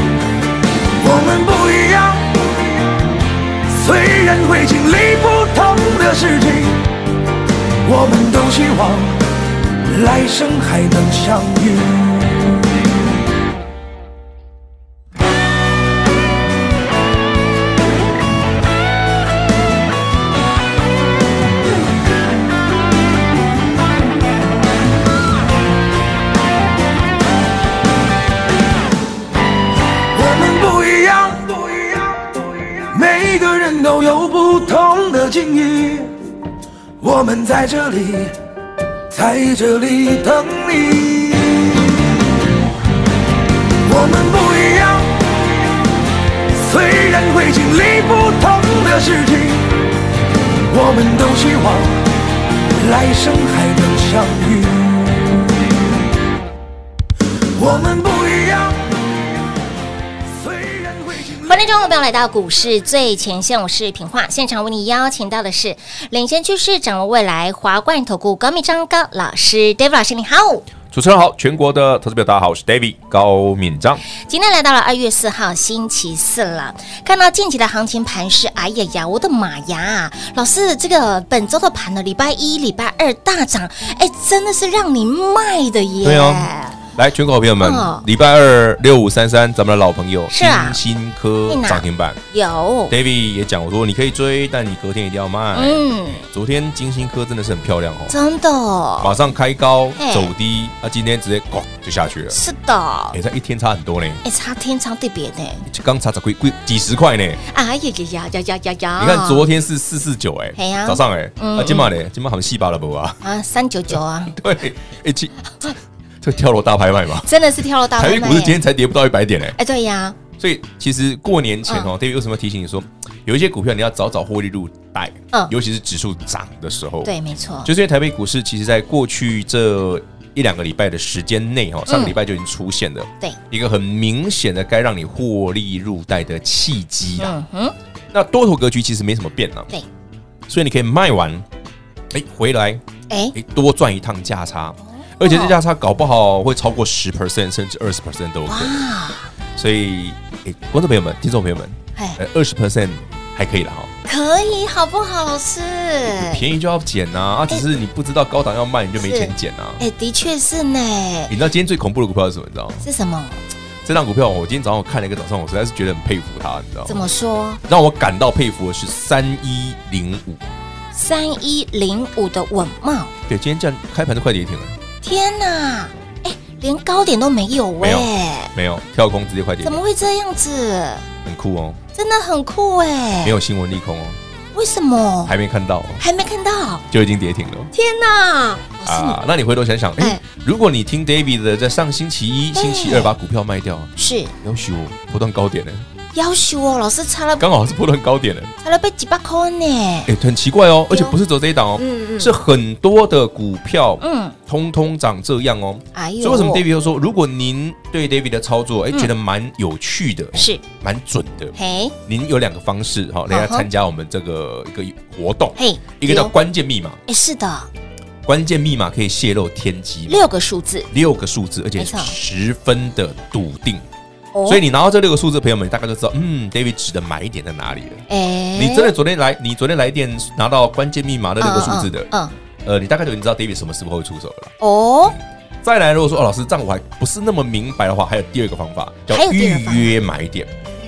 我们不一样。虽然会经历不同的事情，我们都希望来生还能相遇。我们在这里，在这里等你。我们不一样，虽然会经历不同的事情，我们都希望来生还能相遇。我们不欢迎中朋友来到股市最前线，我是平化，现场为你邀请到的是领先趋势、掌握未来华冠投顾高敏章高老师，David 老师你好，主持人好，全国的投资表大家好，我是 David 高敏章。今天来到了二月四号星期四了，看到近期的行情盘势，哎呀呀，我的妈呀，老师这个本周的盘呢，礼拜一、礼拜二大涨，哎，真的是让你卖的耶。对哦来，全国好朋友们，哦礼拜二六五三三，咱们的老朋友是啊。金星科涨停板。有，，David 也讲我说你可以追，但你隔天一定要卖。嗯，昨天金星科真的是很漂亮哦，真的。哦，马上开高嘿走低，啊，今天直接咣就下去了，是的，哎，这一天差很多呢，哎，差天差地别呢，刚差才贵贵几十块呢。哎呀呀呀呀呀。呀呀！你看昨天是四四九哎早上哎，嗯啊今晚呢，今晚好像四八了不啊？啊三九九啊，对，哎今 这跳楼大拍卖嘛，真的是跳楼大拍卖。台北股市今天才跌不到一百点哎，哎，对呀，所以其实过年前嗯。哦，David 为什么提醒你说，有一些股票你要早早获利入袋，嗯。尤其是指数涨的时候，对，没错，就是因为台北股市其实在过去这一两个礼拜的时间内哈，上个礼拜就已经出现了对，一个很明显的该让你获利入袋的契机啊。嗯哼，那多头格局其实没什么变啊，对，所以你可以卖完，哎，回来，哎，哎，多赚一趟价差，而且这价差搞不好会超过十 percent 甚至二十 percent 都有可能。哇，所以，哎，观众朋友们、听众朋友们，哎，呃，二十 percent 还可以了哈，可以好不好，老师？便宜就要捡呐，啊，只是你不知道高档要卖，你就没钱捡啊。哎，的确是呢，你知道今天最恐怖的股票是什么？你知道吗？是什么？这档股票，我今天早上我看了一个早上，我实在是觉得很佩服它，你知道怎吗？么说？让我感到佩服的是三一零五，三一零五的稳茂，对，今天这样开盘都快跌停了，天哪！哎，连高点都没有哎，没有跳空直接快跌停，怎么会这样子？很酷哦，真的很酷哎！没有新闻利空哦，为什么还没看到哦，还没看到？就已经跌停了。天哪！啊，那你回头想想，哎哎，如果你听 David 的，在上星期一、星期二把股票卖掉，是要许我不断高点呢，要求哦，老师差了刚好是波段高点呢，差了被几百块呢。哎，很奇怪哦，而且不是只有这一档哦，嗯嗯。是很多的股票，嗯，通通长这样哦。哎呦，所以为什么 David 又说，如果您对 David 的操作，哎，嗯觉得蛮有趣的，是。蛮准的，嘿。您有两个方式哈，来参加我们这个一个活动，嘿，一个叫有。关键密码，哎是的，关键密码可以泄露天机嘛，六个数字，六个数字，而且十分的笃定。哦。所以你拿到这六个数字，朋友们，你大概就知道，嗯，David 指的买点在哪里了。哎，你真的昨天来，你昨天来电拿到关键密码那六个数字的，嗯，呃，你大概就已经知道 David 什么时候会出手了啦。哦，再来，如果说哦，老师这样我还不是那么明白的话，还有第二个方法叫预约买点，